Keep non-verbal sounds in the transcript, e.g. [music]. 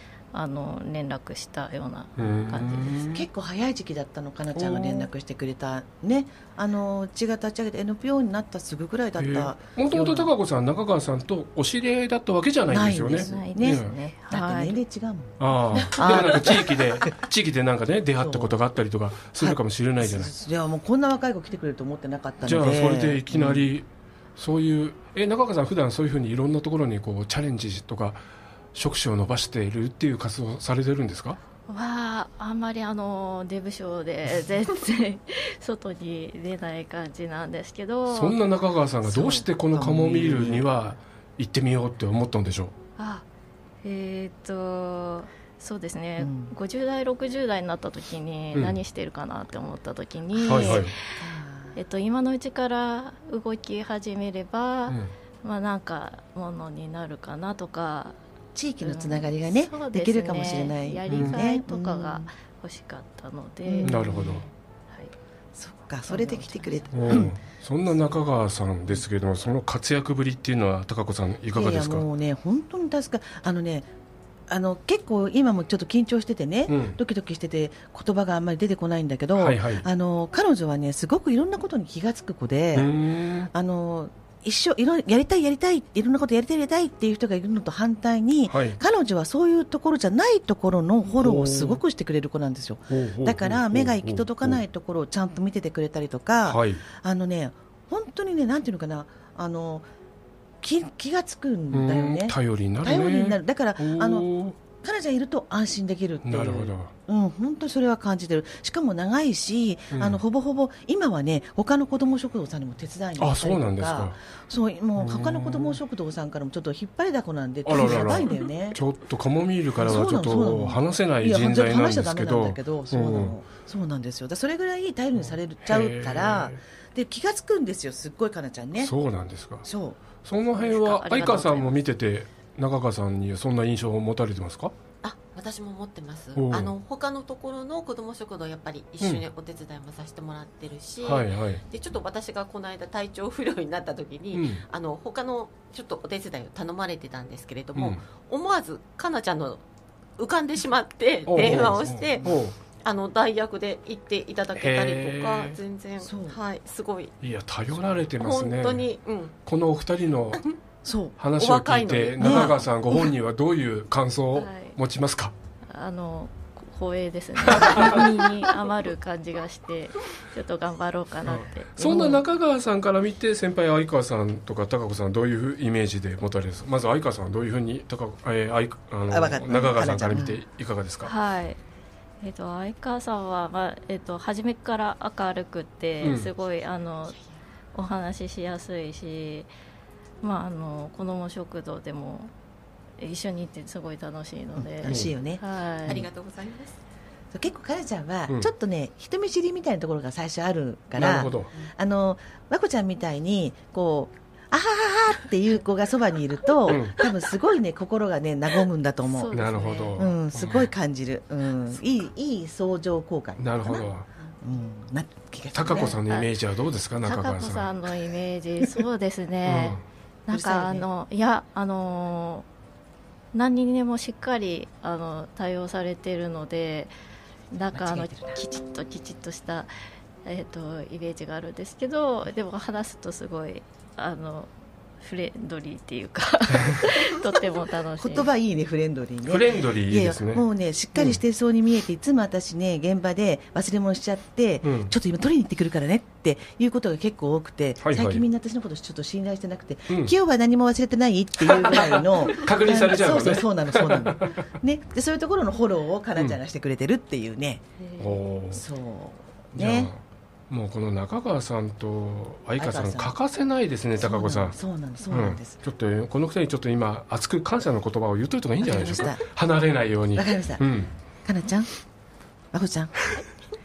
あの連絡したようなうん感うん結構早い時期だったのかなちゃんが連絡してくれたねあの血が立ち上げて NPO になったすぐぐらいだった、えーもともと高子さん中川さんとお知り合いだったわけじゃないんですよなねいんですないですねだっはてい、年齢違うもん、ああでもなんか地域で地域でなんかね出会ったことがあったりとかするかもしれないじゃないいやもうこんな若い子来てくれると思ってなかったのでじゃあそれでいきなりそういうえ中川さん普段そういうふうにいろんなところにこうチャレンジとか触手を伸ばしているっていう活動をされてるんですかはあんまりあのデブ症で全然外に出ない感じなんですけどそんな中川さんがどうしてこのカモミールには行ってみようって思ったんでしょうあえっ、とそうですね、うん50代60代になった時にうん何してるかなって思った時に、はいはい、あえっと、今のうちから動き始めれば、うんまあ、なんかものになるかなとか地域のつながりがね、そうですきねるかもしれない、やりがいとかうがん欲しかったので、うんなるほどはい、そっかそれで来てくれたおうそんな中川さんですけれどもその活躍ぶりっていうのは高子さんいかがですかいやいやもうね本当に助かあのねあの結構今もちょっと緊張しててね、うんドキドキしてて言葉があんまり出てこないんだけど、はいはいあの彼女はねすごくいろんなことに気がつく子で、うーんあの一生いろやりたいやりたいいろんなことやりたいやりたいっていう人がいるのと反対に、はい彼女はそういうところじゃないところのフォローをすごくしてくれる子なんですよだから目が行き届かないところをちゃんと見ててくれたりとか、はいあのね本当にねなんていうのかなあの気気がつくんだようねん頼りになるね頼りになるだからあのおう彼女がいると安心できるっていうなるほどうん、本当にそれは感じてるしかも長いし、うんあのほぼほぼ今はね他の子ども食堂さんにも手伝いに行あったそうりなんとですかかそうもううん他の子ども食堂さんからもちょっと引っ張りだこなんであらららやばいんだよねちょっとカモミールからはちょそうなのっそうなとの話せないいや人本当に材なん話しちでゃダすメなけんだどけどそうなの、そうなんですよだからそれぐらい頼りにされちゃうからへで気がつくんですよすっごいかなちゃんえねそうなんですかそうその辺そうですかはあり相がと川うございますさんも見てて中川さんにそんな印象を持たれてますかあ私も持ってますおうあの他のところの子ども食堂やっぱり一緒にお手伝いもさせてもらってるし、はいはいでちょっと私がこの間体調不良になった時に、うんあの他のちょっとお手伝いを頼まれてたんですけれどうも、ん思わずかなちゃんの浮かんでしまっておう電話をしておうあの代役で行っていただけたりとかへー全然そうはいすごいいや頼られてますね本当に、うん、このお二人のそう話を聞いお若ていのに中川さんご本人はどういう感想を持ちますかあの光 [laughs] 栄ですね身に余る感じがしてちょっと頑張ろうかなって、そんな中川さんから見て先輩相川さんとか高子さんはどういうイメージで持たれますまず相川さんはどういうふうに高子、えー相ああわかっのた中川さんから見ていかがですか、はいえっと相川さんは、まあえっと初めから明るくて、うんすごいあのお話ししやすいし、まあ、あの子ども食堂でも一緒に行ってすごい楽しいので、楽しいよね、はい、ありがとうございますそう結構かなちゃんはうんちょっとね、人見知りみたいなところが最初あるかなるらほどあの和子ちゃんみたいにこうあはははっていう子がそばにいると、うん多分すごいね心がね和むんだと思そううですねなるほど、うん、すごい感じる、うん、いいいい相乗効果にななるるかほな、 [laughs] どうん、な気がするね高子さんのイメージはどうですか中高川子さんさんのイメージそうですうねん、うなんかるさいあねのいやあのー何にでもしっかりあの対応されているのでなんかあ間違のえてるなきちっときちっとした、えー、とイメージがあるんですけどでも話すとすごいあのフレンドリーっ [laughs] ていうかとっても楽しい言葉いいねフレンドリーねフレンドいリーやいでやすねもうねしっかりしてそうに見えて、いつも私ね現場で忘れ物しちゃって、うんちょっと今取りに行ってくるからねっていうことが結構多くて、はいはい最近みんな私のことちょっと信頼してなくて、うん今日は何も忘れてないっていうぐらいの [laughs] 確認されちゃうのねそうそうそうなのそうな [laughs] の、ね、でそういうところのフォローをかなちゃんがしてくれてるっていうね、えーおーそうじゃあねもうこの中川さんと相川さん相川さん欠かせないですね高子さんそうなのそうなのそうなんです、ちょっとこの二人にちょっと今熱く感謝の言葉を言っといた方がいいんじゃないでしょうわかかり離れないようにわかりましたうん、かなちゃんまこちゃん